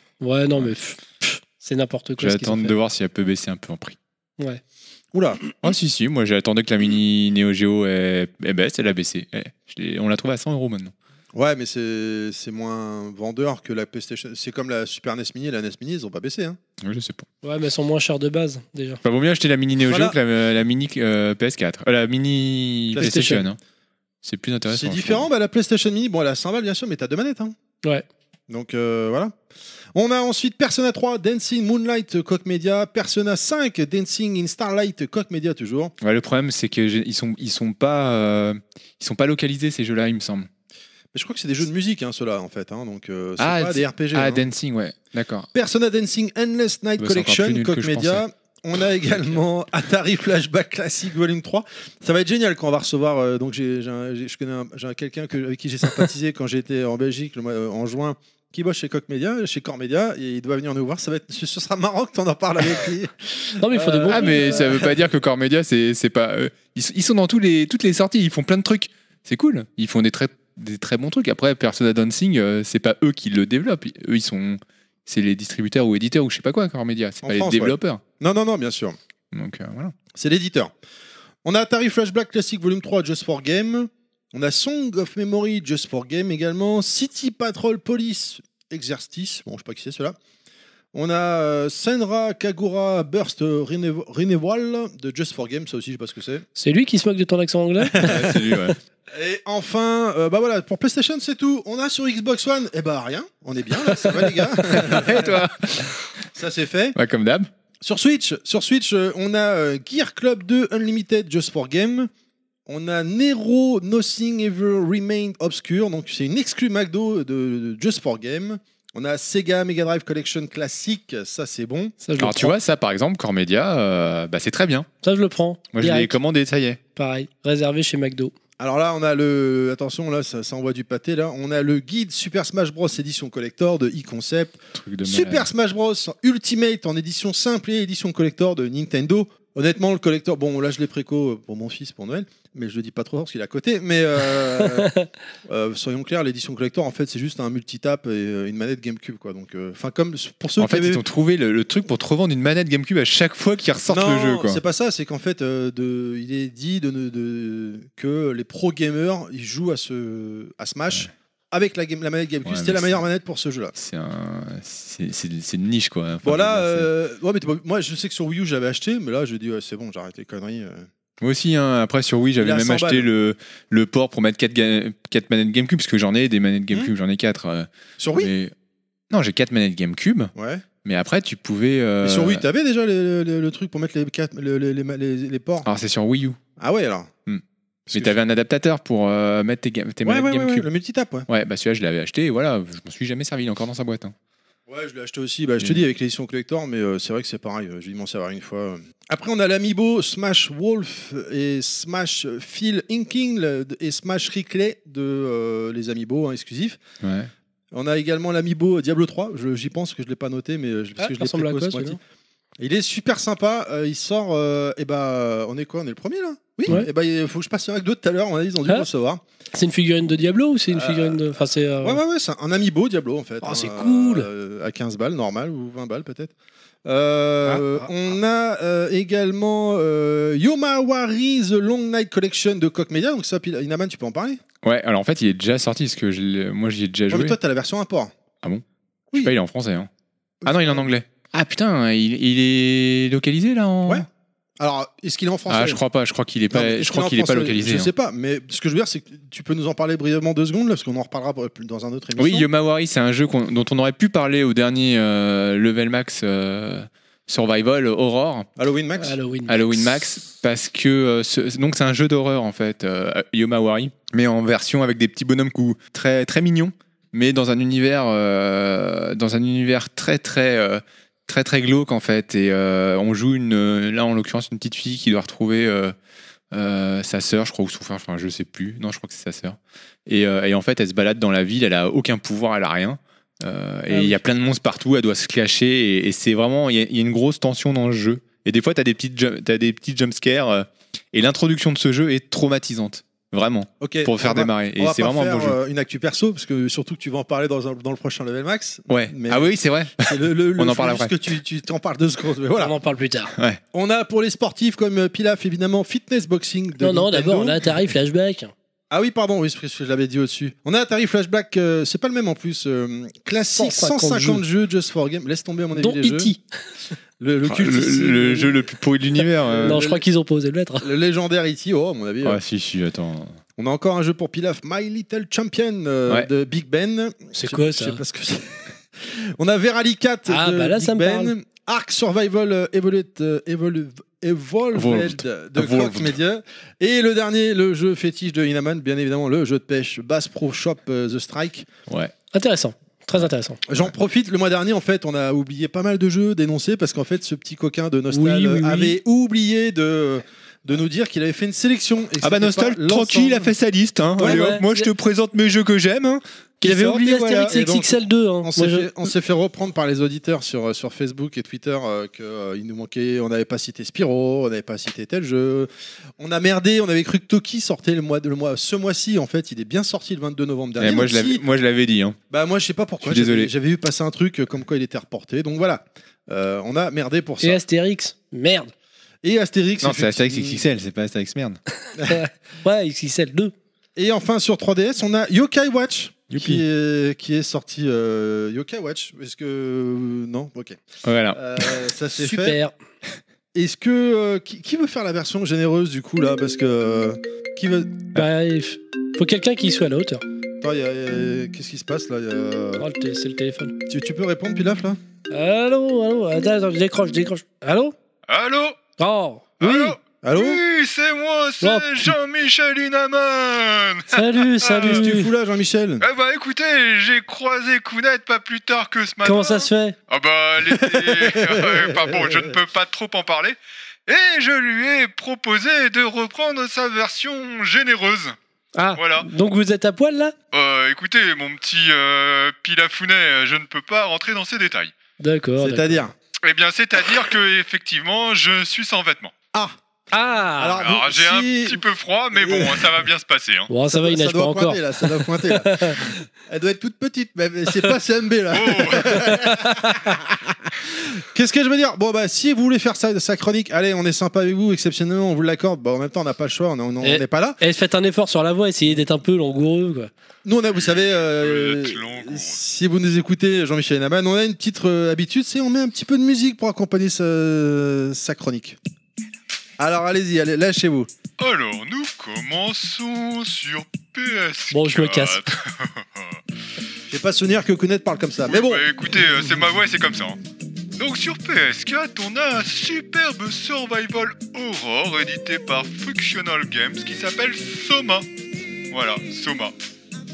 Ouais, non, mais pff, pff, c'est n'importe je quoi. vais ce qu'ils ont attendre fait. de voir si elle peut baisser un peu en prix. Ouais. Oula, Ah si, si, moi j'attendais que la mini Neo Geo elle, elle baisse, elle a baissé. Eh, je l'ai- on la trouve à 100 euros maintenant. ouais, mais c'est c'est moins vendeur que la PlayStation. C'est comme la Super NES Mini et la NES Mini, ils ont pas baissé. Hein. Ouais, je sais pas. Ouais, mais elles sont moins chères de base, déjà. Enfin, vaut mieux acheter la mini Neo Geo Voilà. que la, la mini euh, PS4. Euh, la mini PlayStation. PlayStation. hein. C'est plus intéressant. C'est je trouve. différent, bah, la PlayStation Mini, bon, elle a 100 balles bien sûr, mais t'as deux manettes. Hein. Ouais. Donc euh, voilà. On a ensuite Persona 3, Dancing Moonlight, Coq Media, Persona 5, Dancing in Starlight, Coq Media toujours. Ouais, le problème c'est que j'ai- ils sont ils sont pas euh, ils sont pas localisés ces jeux-là, il me semble. Mais je crois que c'est des jeux de musique, hein, ceux-là, en fait. hein, donc euh, c'est Ah, pas des RPG. ah, hein. Dancing, ouais, d'accord. Persona Dancing Endless Night Bah, c'est encore Collection, plus nul que Coq je Media. On a également Atari Flashback Classic Volume 3. Ça va être génial quand on va recevoir. euh, donc j'ai, j'ai un- j'ai- je connais un- j'ai un quelqu'un que, avec qui j'ai sympathisé quand j'étais en Belgique le mois- euh, en juin, qui bosse chez Coq Media, chez Core Media, et il doit venir nous voir. Ça va être, ce sera marrant que t'en en parles avec lui. Non, mais il faut des Euh, bons. Ah mais ça veut pas dire que Core Media c'est c'est pas euh, ils, sont- ils sont dans tous les toutes les sorties, ils font plein de trucs. C'est cool. Ils font des très des très bons trucs. Après Persona Dancing euh, c'est pas eux qui le développent, Ils- eux ils sont c'est les distributeurs ou éditeurs ou je sais pas quoi Core Media, c'est En pas France, les développeurs. Non, non, non, bien sûr. Donc euh, voilà. C'est l'éditeur. On a Atari Flashback Classic Volume 3 Just for Game. On a Song of Memory Just for Game également. City Patrol Police Exercice. Bon, je sais pas qui c'est cela. On a euh, Senra Kagura Burst Renew- Renewal de Just for Game. Ça aussi, je sais pas ce que c'est. C'est lui qui se moque de ton accent anglais Et enfin, euh, bah voilà, pour PlayStation, c'est tout. On a sur Xbox One, eh bah rien. On est bien là, ça va les gars. Et toi Ça c'est fait. Bah, comme d'hab. Sur Switch, sur Switch, euh, on a euh, Gear Club 2 Unlimited Just for Game. On a Nero Nothing Ever Remained Obscure, donc c'est une exclue McDo de, de Just for Game. On a Sega Mega Drive Collection classique, ça c'est bon. Ça, je le Alors tu prends. vois ça par exemple Core Media euh, bah c'est très bien. Ça, je le prends. Moi je l'ai Direct, commandé, ça y est. Pareil, réservé chez McDo. Alors là, on a le attention là, ça, ça envoie du pâté là. On a le guide Super Smash Bros édition collector de e-concept. Truc de Super malade. Smash Bros Ultimate en édition simple et édition collector de Nintendo. Honnêtement, le collector, bon, là je l'ai préco euh, pour mon fils pour Noël, mais je le dis pas trop fort parce qu'il est à côté. Mais euh, euh, soyons clairs, l'édition collector, en fait, c'est juste un multitap et euh, une manette GameCube, quoi. Donc, euh, enfin, comme pour ceux En qui fait, avaient- ils ont trouvé le, le truc pour te revendre une manette GameCube à chaque fois qu'ils ressortent non, le jeu. Quoi. c'est pas ça. C'est qu'en fait, euh, de, il est dit de, ne- de- que les pro gamers ils jouent à ce à Smash avec la, game- la manette GameCube. Ouais, C'était mais la c'est- meilleure manette pour ce jeu-là. C'est un... c'est- c'est- c'est une niche quoi. Enfin, Voilà, c'est- euh, ouais, mais t'as pas- moi je sais que sur Wii U j'avais acheté, mais là je dis ouais, c'est bon, j'arrête les conneries. euh. Moi aussi, hein, après sur Wii, Il est j'avais à même 100 acheté balles. le, le port pour mettre 4, manettes GameCube, parce que j'en ai des manettes GameCube, j'en ai 4. Mhm. Sur Wii Non, j'ai 4 manettes GameCube, Ouais. mais après tu pouvais. euh, Mais sur Wii, t'avais déjà le, le- le truc pour mettre les, quatre- le- le- les, ma- les- les ports Alors c'est sur Wii U. Ah ouais, alors. Hmm. Parce Mais que- t'avais un adaptateur pour euh, mettre tes, ga- tes Ouais, manettes ouais, ouais, ouais, GameCube. le multitap, ouais. Ouais, bah celui-là, je l'avais acheté et voilà, je m'en suis jamais servi, il est encore dans sa boîte. hein. Ouais, je l'ai acheté aussi, bah, je te Hmm. dis, avec l'édition collector, mais euh, c'est vrai que c'est pareil, euh, je vais m'en servir une fois. euh. Après, on a l'Amiibo Smash Wolf et Smash Phil Inking le- et Smash Rickley de euh, les Amiibo hein, exclusifs. Ouais. On a également l'Amiibo Diablo 3, je- j'y pense que je l'ai pas noté, mais euh, je- parce Ah, que je l'ai ça ressemble à préco quoi, ce mois-ci. celui-là Il est super sympa. euh, il sort. et ben, euh, on est quoi On est le premier là Oui. Ouais. Et ben, il faut que je passe avec d'autres tout à l'heure. On a dit, ils ont dû Ah. le recevoir. C'est une figurine de Diablo ou c'est une Euh, figurine de. Enfin, c'est. euh, Ouais, ouais, ouais. C'est un amiibo Diablo en fait. hein, Oh, c'est cool. euh, à 15 balles, normal, ou 20 balles peut-être. Euh, Ah, ah, on a euh, également euh, Yomawari The Long Night Collection de Coq Media. Donc ça, Pil- Inaman, tu peux en parler Ouais, alors en fait, il est déjà sorti, parce que je l'ai- moi j'y ai déjà Ouais, joué. Ah, mais Toi, t'as la version import. Je sais oui. pas, il est en français. hein. Ah non, il est en anglais. Ah putain, il, il est localisé là en. Ouais. Alors, est-ce qu'il est en français Ah, je crois pas, je crois qu'il est Non, mais pas, est-ce je crois en qu'il est pas français localisé. Je hein. sais pas, mais ce que je veux dire, c'est que tu peux nous en parler brièvement deux secondes, là, parce qu'on en reparlera dans un autre émission. Oui, Yomawari, c'est un jeu qu'on- dont on aurait pu parler au dernier euh, Level Max euh, Survival Horror, Halloween Max Halloween Max. Halloween Max, parce que euh, ce- donc c'est un jeu d'horreur en fait, euh, Yomawari, mais en version avec des petits bonhommes cou très très mignons, mais dans un univers euh, dans un univers très très euh, très très glauque en fait. Et euh, on joue une euh, là en l'occurrence une petite fille qui doit retrouver euh, euh, sa sœur, je crois ou son frère, enfin je sais plus. Non, je crois que c'est sa sœur. Et, euh, et en fait, elle se balade dans la ville, elle a aucun pouvoir, elle a rien. Euh, et il Ah y a plein de monstres partout, elle doit se cacher et, et c'est vraiment il y, a- il y a une grosse tension dans le jeu. Et des fois, t'as des petites ju- t'as des petits jumpscares euh, et l'introduction de ce jeu est traumatisante, vraiment, Ok. pour faire on va- démarrer. on Et va c'est pas vraiment un bon faire, jeu. euh, une actu perso parce que surtout que tu vas en parler dans, un- dans le prochain level max. Ouais. mais- Ah oui, c'est vrai. C'est le, le- le- On en je parle veux juste après. que tu tu t'en parles deux secondes. Mais On voilà. en parle plus tard. On a pour les sportifs comme euh, Pilaf évidemment fitness boxing. De non, non, Nintendo. d'abord, on a Atari Flashback. Ah oui, pardon, oui, c'est parce que je l'avais dit au-dessus. On a Atari Flashback, euh, c'est pas le même en plus. euh, classique 150 150, jeux. Just for Game. Laisse tomber à mon avis Dont E les jeux. E.T. Le, le Ah, culte ici, le, le jeu le plus pourri de l'univers. euh. Non, je crois qu'ils ont posé le lettre. le légendaire E.T. Oh, à mon avis. euh. Ah si si, attends. On a encore un jeu pour Pilaf, My Little Champion euh, Ouais. de Big Ben. C'est Je- quoi, Je ça sais pas ce que c'est. On a Veralicat Ah, de bah là, Big ça me Ben. parle. Arc Survival euh, Evolute, euh, Evolu- Evolved, Evolved. de Clock Evolved. Media. Et le dernier, le jeu fétiche de Inaman, bien évidemment, le jeu de pêche Bass Pro Shop euh, The Strike. Ouais. Intéressant. Très intéressant. J'en profite, le mois dernier, en fait, on a oublié pas mal de jeux dénoncés parce qu'en fait, ce petit coquin de Nostal Oui, oui, oui. avait oublié de, de nous dire qu'il avait fait une sélection. et que Ah bah c'était Nostal, pas tranquille, a l'ensemble. fait sa liste. hein. Ouais, Allez, hop, ouais. moi je te présente mes jeux que j'aime. hein, qui Il avait sortent, oublié et voilà. Astérix Et donc, XXL2. hein. On Moi, s'est je- fait, on s'est fait reprendre par les auditeurs sur, euh, sur Facebook et Twitter euh, que euh, il nous manquait, on n'avait pas cité Spyro, on n'avait pas cité tel jeu. On a merdé, on avait cru que Toki sortait le mois, le mois, ce mois-ci en fait, il est bien sorti le 22 novembre Eh, dernier. moi, même je l'avais, si- moi je l'avais dit. hein. bah moi je sais pas pourquoi, Je suis désolé. j'avais j'avais vu passer un truc euh, comme quoi il était reporté, donc voilà. Euh, on a merdé pour ça. Et Astérix. Merde. Et Astérix. Non, c'est Astérix effectivement. XXL, c'est pas Astérix merde. Ouais, XXL2. Et enfin sur 3DS, on a Yokai Watch. Qui Youpi. est, qui est sorti euh, Yokai Watch Est-ce que. Non Ok. Voilà. Euh, ça c'est fait. Super. Est-ce que euh, qui, qui veut faire la version généreuse du coup là parce que euh, qui veut Bref. Faut quelqu'un qui soit à la hauteur. Attends, il y a- il y a- qu'est-ce qui se passe là Il y a- Oh, le té- c'est le téléphone. tu, tu peux répondre Pilaf là Allô, allô. Attends, attends, je décroche, je décroche. Allô Allô Oh Allô Oui, c'est moi, c'est Oh, putain. Jean-Michel Inaman Salut, Ah, Qu'est-ce que tu salut. fous là Jean-Michel Eh bah écoutez, j'ai croisé Kounet pas plus tard que ce matin. Comment ça se fait Ah bah, elle était- Ouais, bah bon, je ne peux pas trop en parler. Et je lui ai proposé de reprendre sa version généreuse. Ah, Voilà. donc vous êtes à poil là Euh, écoutez, mon petit euh, pilafounet, je ne peux pas rentrer dans ces détails. D'accord. d'accord. C'est-à-dire Eh bien, c'est-à-dire que effectivement, je suis sans vêtements. Ah Ah Alors, Alors, vous- j'ai un si- petit peu froid, mais bon, ça va bien se passer. Hein. Bon, ça, va, il ça nage pas doit encore. pointer là, ça doit pointer là. Elle doit être toute petite, mais mais c'est pas CMB là. Oh, Qu'est-ce que je veux dire Bon bah si vous voulez faire sa, sa chronique, allez on est sympa avec vous, exceptionnellement on vous l'accorde. Bon en même temps on n'a pas le choix, on on- on Et- n'est pas là. Eh, faites un effort sur la voix, essayez d'être un peu langoureux, quoi. Nous, on a, vous savez, euh, Vous êtes long, si vous nous écoutez, Jean-Michel Naman, on a une petite euh, habitude, c'est on met un petit peu de musique pour accompagner sa, sa chronique. Alors allez-y, allez, lâchez-vous. alors, nous commençons sur PS4. Bon, je me casse. J'ai pas souvenir que Kounet parle comme ça, Ah, mais bon. Bah, écoutez, euh, c'est ma voix et c'est comme ça. hein. Donc sur PS4, on a un superbe survival horror édité par Functional Games qui s'appelle Soma. Voilà, Soma.